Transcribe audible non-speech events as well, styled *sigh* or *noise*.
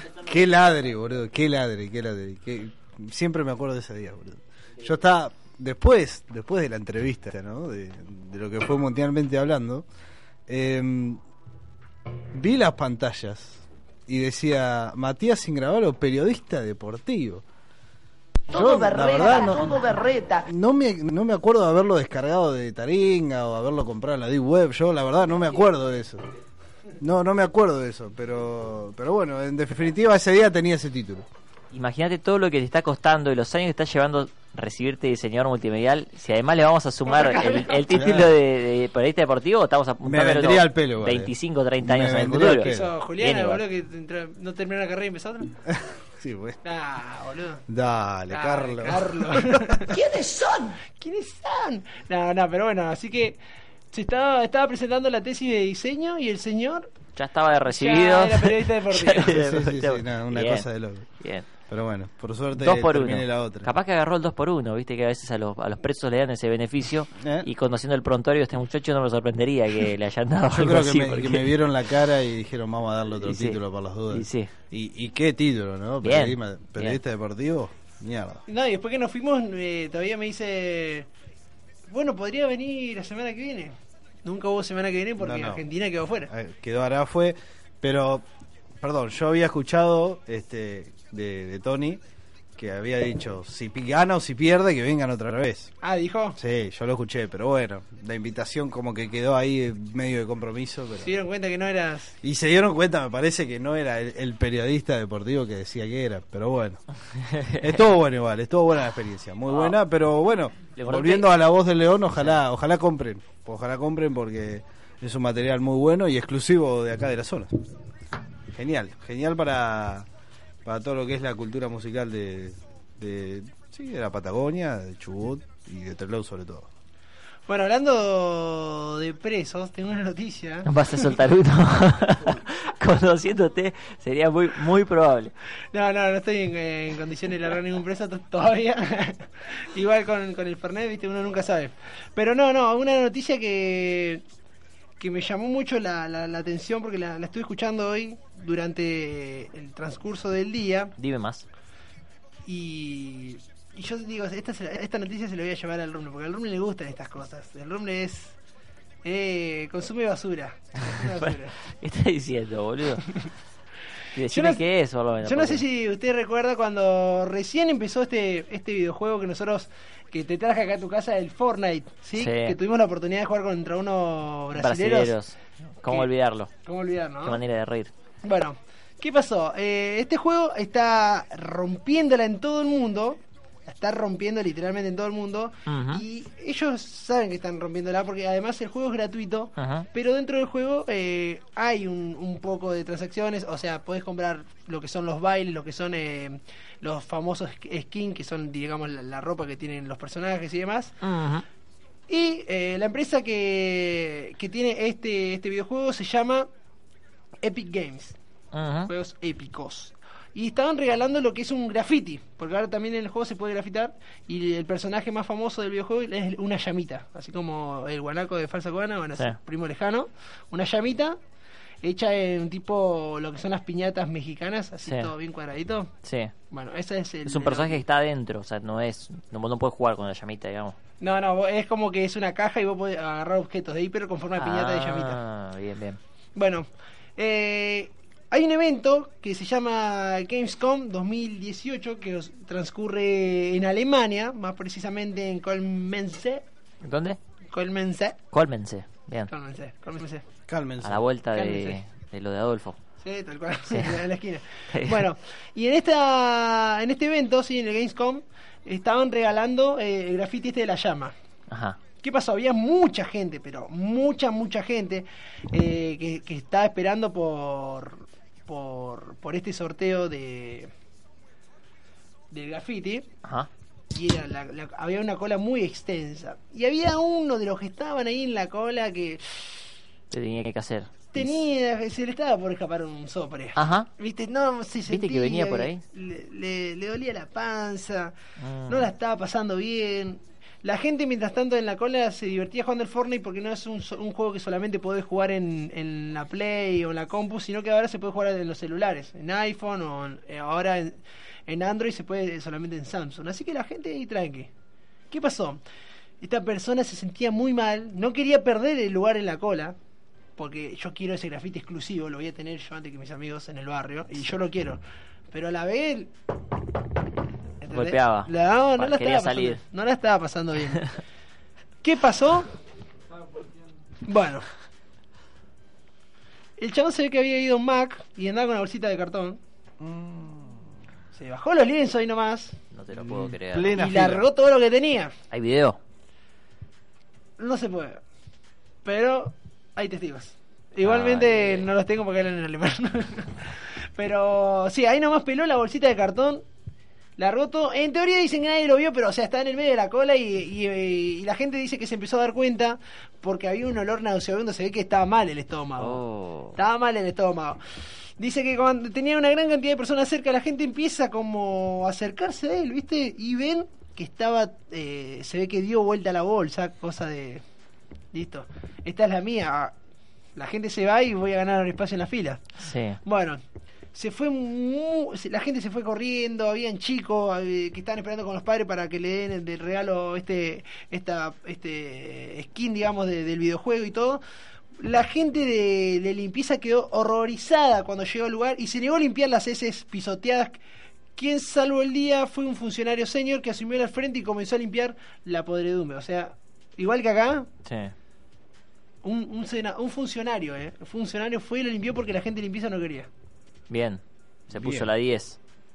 *laughs* Qué ladre, boludo. Qué ladre, qué ladre. Qué- Siempre me acuerdo de ese día, boludo. Yo estaba, después, después de la entrevista, ¿no? De, de lo que fue mundialmente hablando, em, vi las pantallas y decía Matías Ingravalo, periodista deportivo. Todo Yo, berreta, verdad, no- todo berreta. No me, no me acuerdo de haberlo descargado de Taringa o haberlo comprado en la Deep Web. Yo, la verdad, no me acuerdo de eso. No, no me acuerdo de eso. Pero, pero bueno, en definitiva, ese día tenía ese título. Imagínate todo lo que te está costando y los años que está llevando recibirte diseñador multimedial. Si además le vamos a sumar el, el título de, de periodista deportivo, estamos apuntando Me vendría al pelo, vale. 25, 30 años Me en el futuro. Juliana, boludo, que entra- no terminó la carrera y empezó otra. *laughs* Sí, bueno. *laughs* Ah, boludo. Dale, Dale, Carlos. Carlos. *laughs* ¿Quiénes son? ¿Quiénes son? No, no, pero bueno, así que se estaba, estaba presentando la tesis de diseño y el señor Ya estaba de recibido. *laughs* Ya era periodista deportivo. Ya Sí, sí, sí, periodista sí, no, una Bien, cosa de loco. Bien. Pero bueno, por suerte Dos por uno. la otra. Capaz que agarró el 2 por 1 viste que a veces a los, a los presos le dan ese beneficio. *laughs* ¿Eh? Y conociendo el prontuario de este muchacho no me sorprendería que le hayan *laughs* dado Yo algo creo que así. me, porque- que me *laughs* vieron la cara y dijeron vamos a darle otro Y sí. título por las dudas. Y sí. Y, y qué título, ¿no? Bien, Periodista, periodista deportivo, mierda. No, y después que nos fuimos, eh, todavía me dice, bueno, podría venir la semana que viene. Nunca hubo semana que viene porque No, no. Argentina quedó fuera. Eh, Quedó ahora fue, pero, perdón, yo había escuchado este de, de Tony que había dicho, si pi- gana o si pierde, que vengan otra vez. Ah, dijo. Sí, yo lo escuché, pero bueno, la invitación como que quedó ahí en medio de compromiso. Pero... Se dieron cuenta que no eras. Y se dieron cuenta, me parece que no era el, el periodista deportivo que decía que era, pero bueno. *laughs* estuvo bueno igual, estuvo buena la experiencia, muy Ah. buena, pero bueno, volviendo a la voz del León, ojalá, ojalá compren, ojalá compren porque es un material muy bueno y exclusivo de acá de la zona. Genial, genial para, para todo lo que es la cultura musical de, de, sí, de la Patagonia, de Chubut y de Trelew sobre todo. Bueno, hablando de presos, tengo una noticia. Vas a soltar uno. *laughs* Conociéndote, sería muy muy probable. No, no, no estoy en, en condiciones de largar ningún preso to- todavía. *laughs* Igual con, con el Fernet, viste, uno nunca sabe. Pero no, no, una noticia que, que me llamó mucho la, la, la atención porque la, la estuve escuchando hoy durante el transcurso del día. Dime más. Y, y yo digo, esta, esta noticia se la voy a llevar al Rumble, porque al Rumble le gustan estas cosas. El Rumble es... Eh, consume basura. Consume *laughs* basura. ¿Qué estás diciendo, boludo? *laughs* Yo no- qué es, lo menos. Yo no sé si usted recuerda cuando recién empezó este este videojuego que nosotros que te traje acá a tu casa el Fortnite, ¿sí? Sí. Que tuvimos la oportunidad de jugar contra unos brasileños. Brasileros. ¿Cómo olvidarlo? ¿Cómo olvidar, no? Qué manera de reír. Bueno, ¿qué pasó? Eh, este juego está rompiéndola en todo el mundo. la Está rompiendo literalmente en todo el mundo. Y ellos saben que están rompiéndola porque además el juego es gratuito. Ajá. Pero dentro del juego eh, hay un, un poco de transacciones, o sea, podés comprar lo que son los bailes, lo que son eh, los famosos sk- skins, que son, digamos, la, la ropa que tienen los personajes y demás. Y eh, la empresa que, que tiene este, este videojuego se llama Epic Games, Juegos épicos. Y estaban regalando lo que es un graffiti, porque ahora también en el juego se puede grafitar. Y el personaje más famoso del videojuego es una llamita, así como el guanaco de Falsa Cubana, bueno, Sí. es primo lejano. Una llamita hecha en tipo lo que son las piñatas mexicanas, así Sí. todo bien cuadradito. Sí. Bueno, ese es el. Es un personaje que está adentro, o sea, no es. No, no puedes jugar con la llamita, digamos. No, no, es como que es una caja y vos podés agarrar objetos de ahí, pero con forma de piñata de llamita. Ah, bien, bien. Bueno, eh, hay un evento que se llama Gamescom 2018 que transcurre en Alemania, más precisamente en Colmense. ¿Dónde? Colmense. Cólmense. Bien. Colmense. Colmense. Cálmense. A la vuelta de, lo de Adolfo. Sí, tal cual, Sí. *laughs* en la esquina. *laughs* Bueno, y en esta en este evento, sí, en el Gamescom, estaban regalando eh, el graffiti este de la llama. Ajá. ¿Qué pasó? Había mucha gente, pero mucha, mucha gente eh, que, que estaba esperando por, por, por este sorteo de del graffiti. Ajá. Y era la- la- había una cola muy extensa. Y había uno de los que estaban ahí en la cola que ¿Qué tenía que hacer? tenía, se le estaba por escapar un sopre. Ajá. ¿Viste? No, se ¿Viste que sentía venía por ahí? Le, le- le dolía la panza, Mm. no la estaba pasando bien. La gente, mientras tanto, en la cola se divertía jugando al Fortnite porque no es un, un juego que solamente podés jugar en, en la Play o en la compu, sino que ahora se puede jugar en los celulares, en iPhone o eh, ahora en, Android se puede solamente en Samsung. Así que la gente ahí tranqui. ¿Qué pasó? Esta persona se sentía muy mal, no quería perder el lugar en la cola, porque yo quiero ese grafiti exclusivo, lo voy a tener yo antes que mis amigos en el barrio, y yo lo quiero. Pero a la vez... Golpeaba. La- no, no Pa- la quería estaba salir. pasando, no la estaba pasando bien. *laughs* ¿Qué pasó? Bueno. El chabón se ve que había ido a un Mac y andaba con una bolsita de cartón. Se bajó los lienzos ahí nomás No te lo puedo creer. plena y fila. largó todo lo que tenía. ¿Hay video? No se puede. Pero hay testigos. Igualmente Ay. no los tengo porque hablan en alemán. *laughs* pero sí, ahí nomás peló la bolsita de cartón. Largó todo. En teoría dicen que nadie lo vio, pero o sea, está en el medio de la cola y, y- y la gente dice que se empezó a dar cuenta porque había un olor nauseabundo. Se ve que estaba mal el estómago. Oh. Estaba mal el estómago. Dice que cuando tenía una gran cantidad de personas cerca, la gente empieza como a acercarse a él, ¿viste? Y ven que estaba, eh, se ve que dio vuelta a la bolsa, cosa de, listo, esta es la mía. La gente se va y voy a ganar un espacio en la fila. Sí. Bueno, se fue la gente se fue corriendo, habían chicos eh, que estaban esperando con los padres para que le den de regalo este esta este skin digamos de- del videojuego y todo. La gente de, de limpieza quedó horrorizada cuando llegó al lugar y se negó a limpiar las heces pisoteadas Quien salvó el día fue un funcionario senior que asumió al frente y comenzó a limpiar la podredumbre. O sea, igual que acá, Sí. un, un, funcionario, ¿eh? Un funcionario fue y lo limpió porque la gente limpieza no quería. Bien. Se puso Bien. la 10.